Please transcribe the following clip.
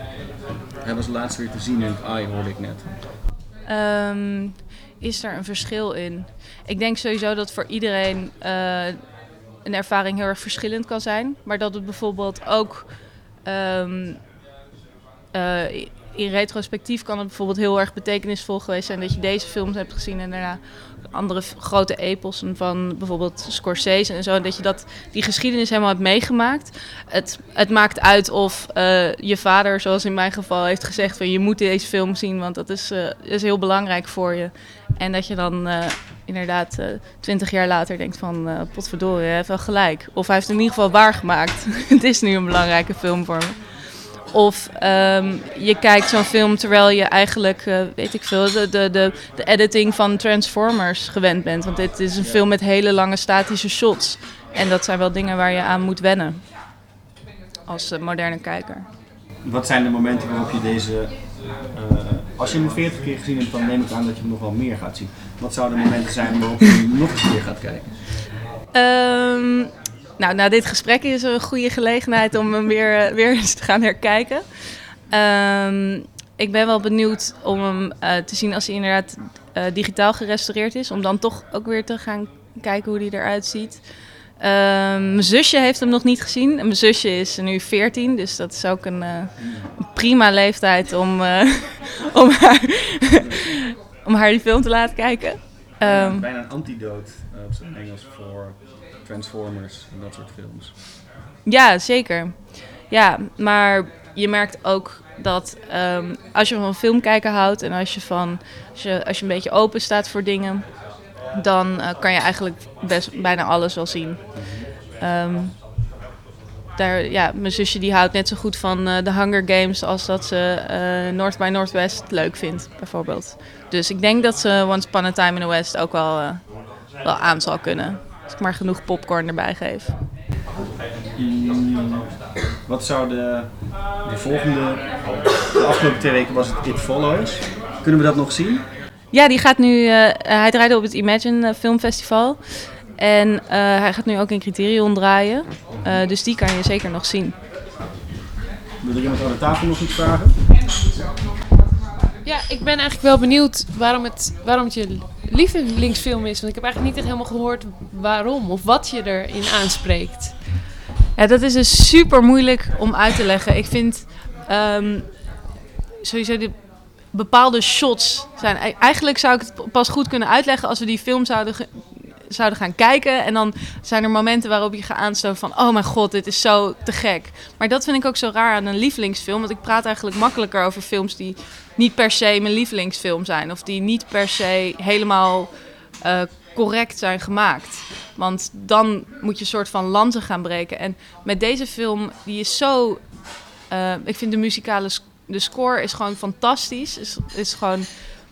Hij was laatst weer te zien in het hoorde ik net. Ehm, is er een verschil in? Ik denk sowieso dat voor iedereen eh, een ervaring heel erg verschillend kan zijn. Maar dat het bijvoorbeeld ook ehm, eh, in retrospectief kan het bijvoorbeeld heel erg betekenisvol geweest zijn dat je deze films hebt gezien en daarna andere grote epossen van bijvoorbeeld Scorsese en zo. En dat je dat, die geschiedenis helemaal hebt meegemaakt. Het, het maakt uit of eh, je vader, zoals in mijn geval, heeft gezegd van je moet deze film zien, want dat is, eh, is heel belangrijk voor je. En dat je dan eh, inderdaad twintig jaar later denkt van potverdorie, hij heeft wel gelijk. Of hij heeft in ieder geval waargemaakt. het is nu een belangrijke film voor me. Of ehm, je kijkt zo'n film terwijl je eigenlijk, eh, weet ik veel, de, de, de, de editing van Transformers gewend bent. Want dit is een film met hele lange statische shots. En dat zijn wel dingen waar je aan moet wennen. Als eh, moderne kijker. Wat zijn de momenten waarop je deze, eh, als je hem 40 keer gezien hebt, dan neem ik aan dat je hem nog wel meer gaat zien. Wat zouden de momenten zijn waarop je hem nog eens een keer gaat kijken? Ehm, nou, na dit gesprek is een goede gelegenheid om hem weer, eh, weer eens te gaan herkijken. Ehm, ik ben wel benieuwd om hem eh, te zien als hij inderdaad eh, digitaal gerestaureerd is. Om dan toch ook weer te gaan kijken hoe hij eruit ziet. Ehm, mijn zusje heeft hem nog niet gezien. En mijn zusje is nu 14, dus dat is ook een, prima leeftijd om, om, haar, om haar die film te laten kijken. Ehm, Bijna een antidote op zijn Engels voor Transformers en dat soort films. Ja, zeker. Ja, maar je merkt ook dat ehm, als je van film kijken houdt en als je, van, als je, als je een beetje open staat voor dingen, dan eh, kan je eigenlijk best bijna alles wel zien. Ehm, daar, ja, mijn zusje die houdt net zo goed van de Hunger Games als dat ze eh, North by Northwest leuk vindt, bijvoorbeeld. Dus ik denk dat ze Once Upon a Time in the West ook wel, wel aan zal kunnen. Als ik maar genoeg popcorn erbij geef. Mm, Wat zou de, de volgende, de afgelopen twee weken was het It Follows. Kunnen we dat nog zien? Ja, die gaat nu. eh, hij draaide op het Imagine eh, Filmfestival. En eh, hij gaat nu ook in Criterion draaien. Eh, dus die kan je zeker nog zien. Wil er iemand aan de tafel nog iets vragen? Ja, ik ben eigenlijk wel benieuwd waarom het, waarom het je lievelingsfilm is. Want ik heb eigenlijk niet echt helemaal gehoord waarom of wat je erin aanspreekt. Ja, dat is dus super moeilijk om uit te leggen. Ik vind ehm, sowieso de bepaalde shots zijn. e- Eigenlijk zou ik het pas goed kunnen uitleggen als we die film zouden, zouden gaan kijken. En dan zijn er momenten waarop je gaat van... oh mijn god, dit is zo te gek. Maar dat vind ik ook zo raar aan een lievelingsfilm. Want ik praat eigenlijk makkelijker over films die niet per se mijn lievelingsfilm zijn. Of die niet per se helemaal eh, correct zijn gemaakt. Want dan moet je een soort van lansen gaan breken. En met deze film, die is zo... eh, ik vind de muzikale... De score is gewoon fantastisch. Is, is gewoon